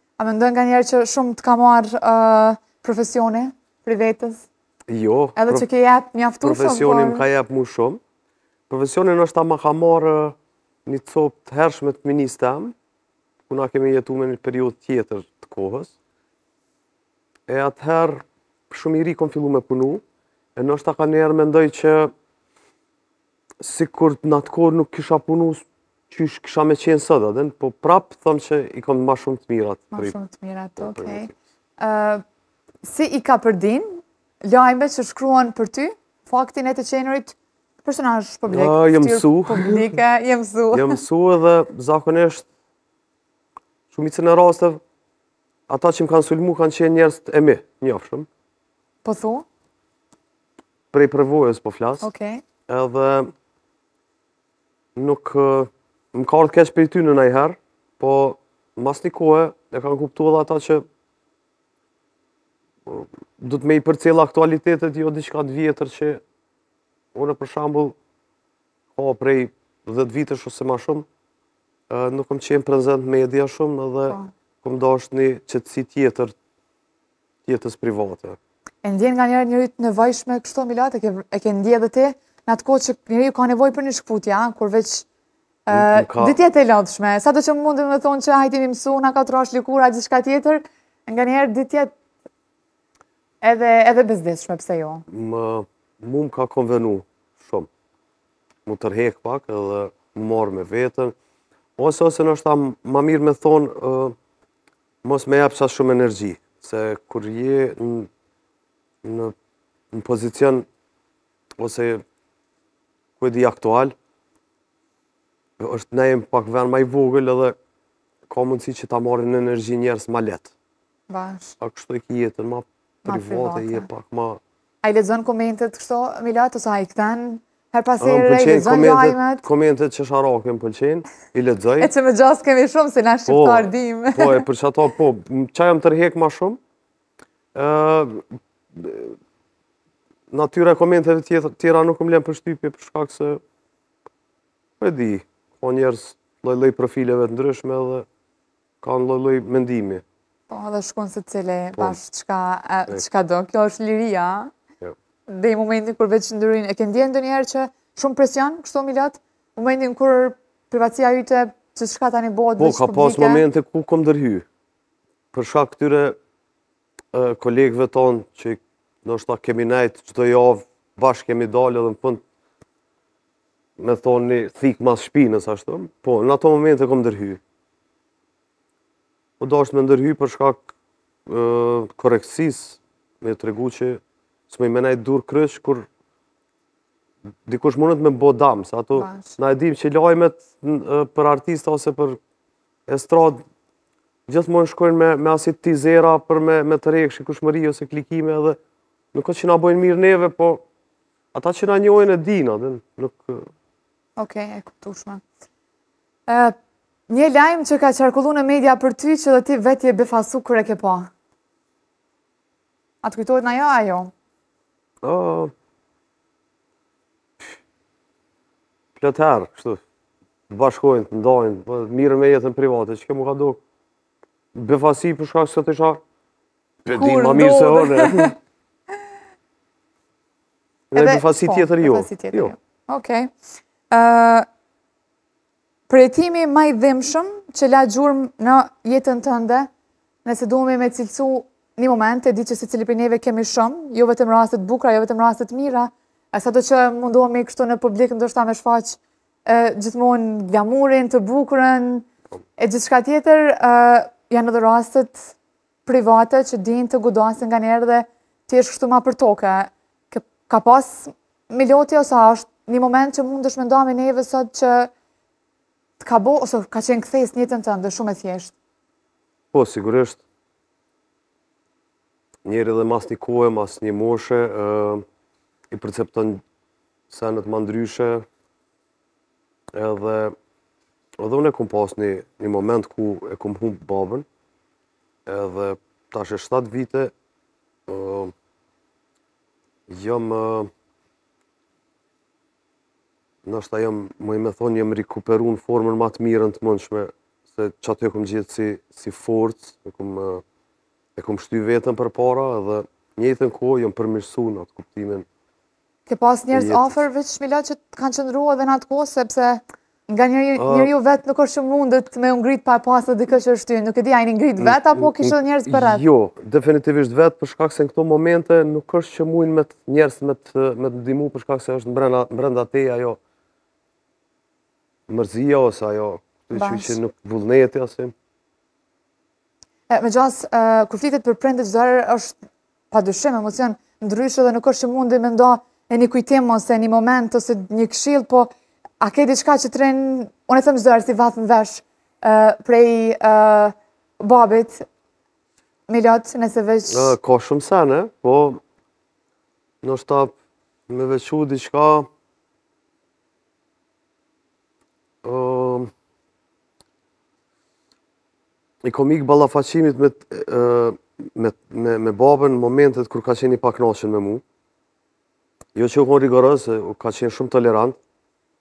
A mendon nganjëherë që shumë të ka marrë profesioni prej vetes? Jo. Edhe që ke jep mjaft shumë? Profesioni më ka jep mu shumë. Profesioni noshta më ka marrë një copë të hershme të fëminisë tem, kur na kemi jetu me një periudhë tjetër të kohës. E atëherë shumë i ri kom fillu me punu, e noshta kanjëherë mendoj që sikur në atë kohë nuk kisha punu qysh kisha me qenë sot, e din, po prapë thom që i kom ma shumë të mirat. Ma shumë të mirat, po, okej. Si i kapërdin, lajme që shkruan për ty, faktin e të qenurit personazh publik, jo, jam msu, publik, jam msu. Jam msu edhe zakonisht shumicën e rasteve, ata që më kanë sulmu kanë qenë njerëzt e mi, njoftshëm. Po thu? Prej përvojës po flas. Oke. Edhe nuk më ka ardhë keq prej tyne najherë, po mas një kohe e kam kuptu edhe ata që duhet me i përcjell aktualitetet jo diçka të vjetër që unë për shembull ka prej 10 vitesh ose ma shumë, Nuk kam qenë prezent media shumë dhe kam dashtë një qetësi tjetër t'jetës private. E ndjenë nganjëherë njeri t'nevojshme kështu, Milat, e ke ndje dhe ti, në atë kohë që njeriu ka nevoj për një shkëputje, kur veç ditet e lodhshme, sado që mundin me thonë që hajt jemi mësu, na ka trash lëkura, gjithçka tjetër, nganjëherë ditet edhe bezdeshme, pse jo? Më, mu më ka konvenu, m'u tërhek pak edhe m'u marrë me veten, ose ose noshta ma mirë me thonë, mos me jap aq shumë energji, se kur je në pozicion, ose ku di, aktual, asht ne jemi pak venë ma i vogël edhe ka mundësi që ta marrin energji njerëz ma letë. Bash. A kështu e ki jetën, ma private, je pak ma... A i lexon komentet kështu, Milat, ose a i kthen? Herë pas here, i lexon lajmet? Komentet qesharake më pëlqen, i lexoj. E që me gjasë kemi shumë, se na po, shqiptarët dimë. Po, e për qato, po, që jam tërhek ma shumë? Natyra e komenteve tjera nuk më len përshtypje, për shkak se... Po e di, ka njerëz lloj-lloj profileve të ndryshme dhe... Ka lloj-lloj mendimi. Po, dhe shkrun secili, po. bash çka do. Kjo është liria, jo. dej momentin kur veç ndërhyn, e ke ndjerë ndonjëherë që shumë presion, kështu milat, momentin kur privatësia jote, gjithçka tani bëhet po, veç publike. Po, ka pas momente ku kom ndërhy, për shkak këtyre kolegëve tonë që ndoshta kemi nejt çdo javë bashkë kemi dalë edhe në fund me thonë një thikë mas shpinës ashtu, po në ato momente kom ndërhy. U dasht me ndërhy për shkak korrektësisë me tregu që s'kemi me nejt dur kryq, kur dikush mundet me bo dam, se atë na e dim që lajmet për artista ose për estrad Gjithmonë shkojnë me, me asit tizera për me, me tërhek shikushmëri ose klikime edhe nuk është që na bojnë mirë neve, po ata që na njojnë e dinë, edhe nuk... Oke, e kuptueshme. një lajm që ka qarkullu në media për ty që edhe ti vetë je befasu kur e ke pa. A të kujtohet najnjo, a jo? Plot herë, kështu, të bashkojnë, të ndajnë, po, merren me jetën private, çka m'u ka dok, befasi për shkak se thisha, për di ma mirë se orë, e, Dhe befasi po, tjetër jo. Befasi tjetër jo. jo. Okej. Përjetimi ma i dhimshëm që la gjurmë në jetën tënde, nëse duhem me cilësu një moment, e di që secili prej neve kemi shumë, jo vetëm raste t'bukra, jo vetëm raste t'mira, ose ato që mundohemi kështu në publik, ndoshta me shfaq gjithmonë glamurin, të bukurën, e gjithçka tjetër, janë edhe rastet private që dinë të godasin nganjëherë edhe thjesht kështu ma përtokë. Ka pas Milot, ose është një moment që mundesh me nda me neve sot që të ka bo, ose ka qenë kthesë n'jetën tënde, shumë e thjeshtë. Po, sigurisht, njeri edhe mas një kohë, mas një moshe, i percepton senet ma ndryshe, edhe, edhe unë e kom pas një, një moment ku e kom hum babën, edhe tash e 7 vite, jam ndoshta jam muj me thonë jam rikuperu në formën ma të mirën të mundshme se qatë e kom gjetë si, si forcë e kom e kom shty vetën përpara edhe njëjtën kohë jam përmirësu në atë kuptimin Ke pas njerëz afer vetes Milot që të kanë qëndru edhe në atë kohë sepse Nganjëherë, uh, njeriu vetë nuk është që mundet me u ngrit pa pas dhe dikë që e shtyn, nuk e di, a je ngrit vetë, apo kishe edhe njerëz përreth? Jo, definitivisht vetë, për shkak se në këto momente nuk është që mujnë me t' njerëz me të me të ndihmu, për shkak se është mbrenda, mbrenda te ajo mërzia ose ajo, të që që nuk vullneti asi. E, me gjasë, uh, kur flitet për prindët çdoherë është Pa dyshim, emocion, ndryshe dhe nuk është që mundi me nda as një kujtim ose një moment ose një këshillë, po a ke diçka që të rrin, unë e them çdoherë si vath në vesh, prej babit, Milot, nëse veç... Ka shumë sene, po ndoshta me veçu diçka... I kom ik ballafaqimit, me me me me babën në momentet kur ka qenë i pakënaqur me mu. Jo që u kon rigoroz, ka qenë shumë tolerant.